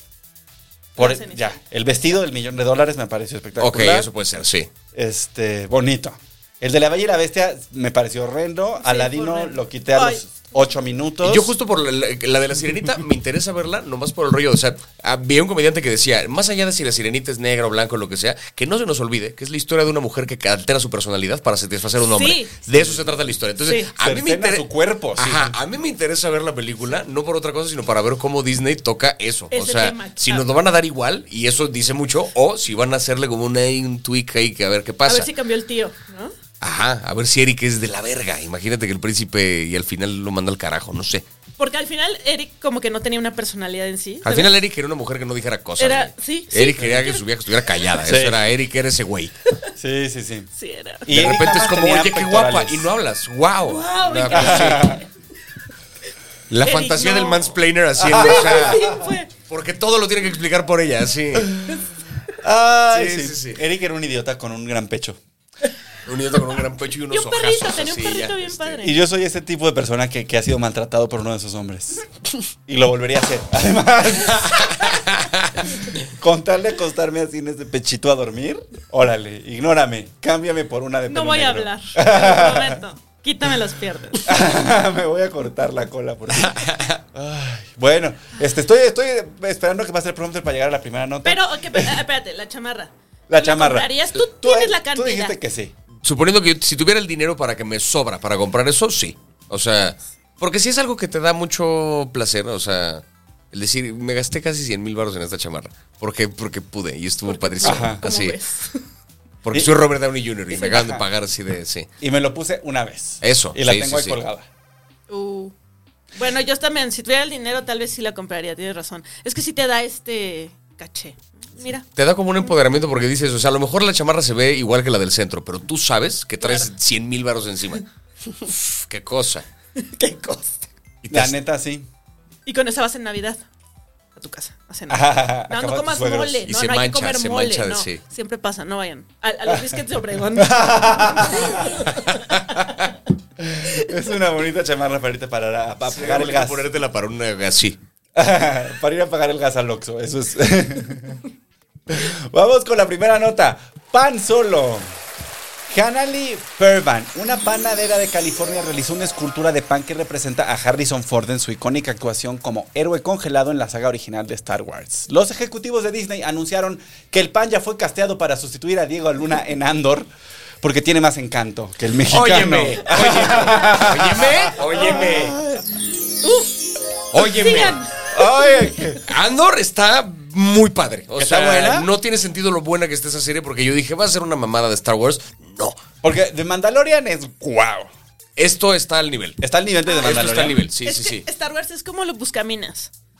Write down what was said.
Por, La Cenicienta. ya, el vestido del millón de dólares me pareció espectacular. ok, eso puede ser, sí. Este, bonito. El de la Bella y la Bestia me pareció horrendo. Aladino horrendo. lo quité a Ay. los ocho minutos. Y yo justo por la, la- la de la sirenita me interesa verla, nomás por el rollo. O sea, ah, había un comediante que decía, más allá de si la sirenita es negra o blanca o lo que sea, que no se nos olvide que es la historia de una mujer que altera su personalidad para satisfacer a un hombre. Sí. De eso se trata la historia. Entonces, Sí. a mí me Cercena interesa su cuerpo, sí. Ajá, a mí me interesa ver la película, no por otra cosa, sino para ver cómo Disney toca eso. o Ese sea, tema, si claro. nos lo van a dar igual, y eso dice mucho, o si van a hacerle como una, un tweak ahí que a ver qué pasa. A ver si cambió el tío, ¿no? Ajá, a ver si Eric es de la verga. Imagínate que el príncipe y al final lo manda al carajo, no sé. Porque al final Eric como que no tenía una personalidad en sí. Al ¿sabes? final Eric era una mujer que no dijera cosas. Era- güey. sí, sí. Eric quería que su vieja estuviera callada. Sí. Eso era Eric, era ese güey. Sí, sí, sí. Sí, era. Y de Eric repente es nada más como, tenía oye, qué guapa. pectorales. Y no hablas. Wow. Guau, me pues La Eric, fantasía no. del mansplainer haciendo. o sea, Sí, fue. porque todo lo tiene que explicar por ella, sí. Ay, Sí, Ah, sí, sí, sí. Eric era un idiota con un gran pecho. Un idiota con un gran pecho y unos Y un perrito, ojazos tenía un así, perrito ya, bien este. padre. Y yo soy ese tipo de persona que, que ha sido maltratado por uno de esos hombres. Y lo volvería a hacer. Además, con tal de acostarme así en ese pechito a dormir, órale, ignórame, cámbiame por una de No pelo voy a negro. hablar, te lo prometo. Quítame las piernas. Me voy a cortar la cola porque. Ay, bueno, este, estoy, estoy esperando que pase el prompter para llegar a la primera nota. Pero, ok, pe- ah, espérate, la chamarra. la chamarra. comprarías? Tú tienes la Tú cantidad. dijiste que sí. Suponiendo que yo- si tuviera el dinero para que me sobra para comprar eso, sí. O sea, porque si es algo que te da mucho placer, o sea, el decir, me gasté casi 100 mil baros en esta chamarra. Porque, porque pude y estuvo padrísimo. Ajá. ¿Cómo Así. ves? Porque Y- soy Robert Downey Jr. y me acaban de Ajá. pagar así de, sí. Y me lo puse una vez. Eso, Y la sí, tengo sí, ahí sí. colgada. Uh. Bueno, yo también, si tuviera el dinero, tal vez sí la compraría, tienes razón. Es que sí te da este caché. Mira. Te da como un empoderamiento porque dices, o sea, a lo mejor la chamarra se ve igual que la del centro, pero tú sabes que traes 100 mil baros encima. Uf, qué cosa. Qué costa. Y te La has- neta, sí. Y con esa vas en Navidad. A tu casa. A cenar. Ajá, no, acaba no tus comas suegros. mole. Y no, se no hay que mancha, comer se mole. mancha de no. sí. Siempre pasa, no vayan. A, a los biscuits de Obregón. Es una bonita chamarra para irte para apagar el Voy a gas. Ponértela para una así. para ir a pagar el gas al Oxxo, eso es. Vamos con la primera nota. Pan solo. Hanali Pervan, una panadera de California, realizó una escultura de pan que representa a Harrison Ford en su icónica actuación como héroe congelado en la saga original de Star Wars. Los ejecutivos de Disney anunciaron que el pan ya fue casteado para sustituir a Diego Luna en Andor porque tiene más encanto que el mexicano. Óyeme, óyeme, óyeme, óyeme. Sigan. Ay, qué- Andor está muy padre. O ¿Está sea, buena? no tiene sentido lo buena que esté esa serie porque yo dije, va a ser una mamada de Star Wars. No. Porque The Mandalorian es wow. Esto está al nivel. Está al nivel de The Ah, Esto Mandalorian. está al nivel, sí, es sí, que sí. Star Wars es como los buscaminas.